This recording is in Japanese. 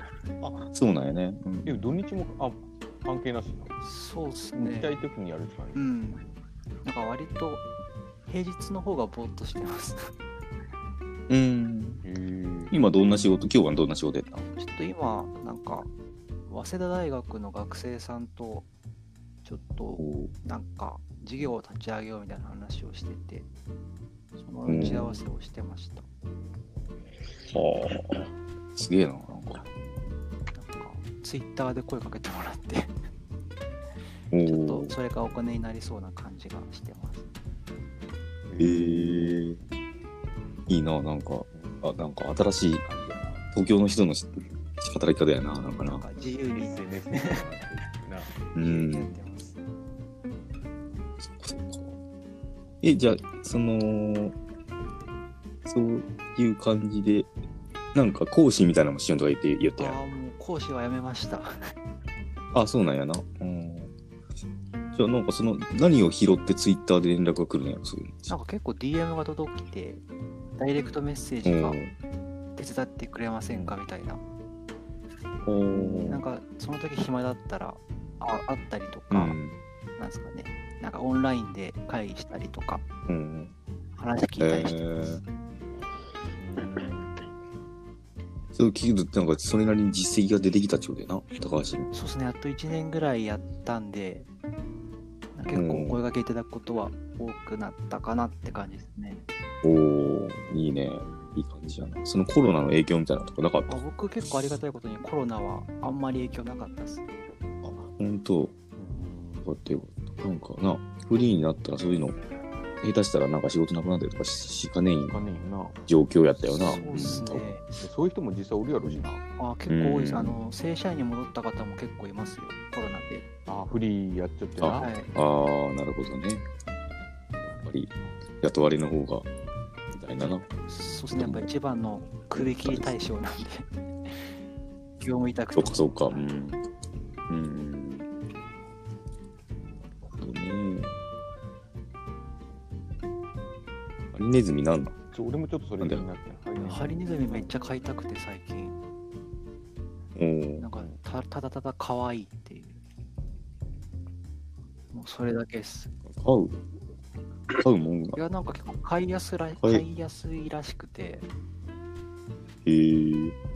そうなんやね。うんでも土日もあ関係なしなそうです行きたねい。時にやるって感じ、うん。なんか割と、平日の方がぼーっとしてます。うん。へー今どんな仕事、今日はどんな仕事やったのちょっと今、なんか、早稲田大学の学生さんと、ちょっと、なんか、事業を立ち上げようみたいな話をしてて、その打ち合わせをしてました。はあ。すげえな、なんか。なんか、ツイッターで声かけてもらって、おちょっとー、それがお金になりそうな感じがしてます。えー、いいな、なんか、あ、なんか新しい、東京の人のし働き方やな、なんかな。なんか自由に SNS みたいなのやってるう自由にやっん。てます。そっかそっか。え、じゃあ、その、そういう感じで、なんか講師みたいなのもしようとか言って言ったあやんあ、もう講師はやめました。あ、そうなんやな。うん。じゃあ、なんかその、何を拾ってツイッターで連絡が来るのやろ、そういうのなんか結構 DM が届きて、ダイレクトメッセージが手伝ってくれませんかみたいな。うん。なんか、かその時暇だったらああったりとうか、ん。なんですかね、なんかオンラインで会議したりとか、うん。話聞いたえりしてまー、す。なうんそう聞くと、なんか、それなりに実績が出てきたってことやな、高橋。そうですね、やっと1年ぐらいやったんで、結構お声掛けいただくことは多くなったかなって感じですね。おおいいね。いい感じやな。そのコロナの影響みたいなのとかなかったあ僕結構ありがたいことにコロナはあんまり影響なかったです。本当よかったよかった。なんかな、フリーになったらそういうの、下手したらなんか仕事なくなったりとかししかねえいかねえな。状況やったよな。そうですね。そういう人も実際おるやろしな。あ結構多いです。うんあの正社員に戻った方も結構いますよ。コロナで。あフリーやっちゃってな。あはい。ああ、なるほどね。やっぱり、雇われの方が、みたいなな。そうですね。やっぱ一番の首切り対象なんで。業務委託そとうか、そうか。うん。うん。なるほどね。ハリネズミなんだ。そう俺もちょっとそれ気になってる。ハリネズミめっちゃ飼いたくて最近。おーなんかたただただ可愛いっていう。もうそれだけです。飼う飼うもんがい。やなんか結構飼いやすらはい飼いやすいらしくて。へえ。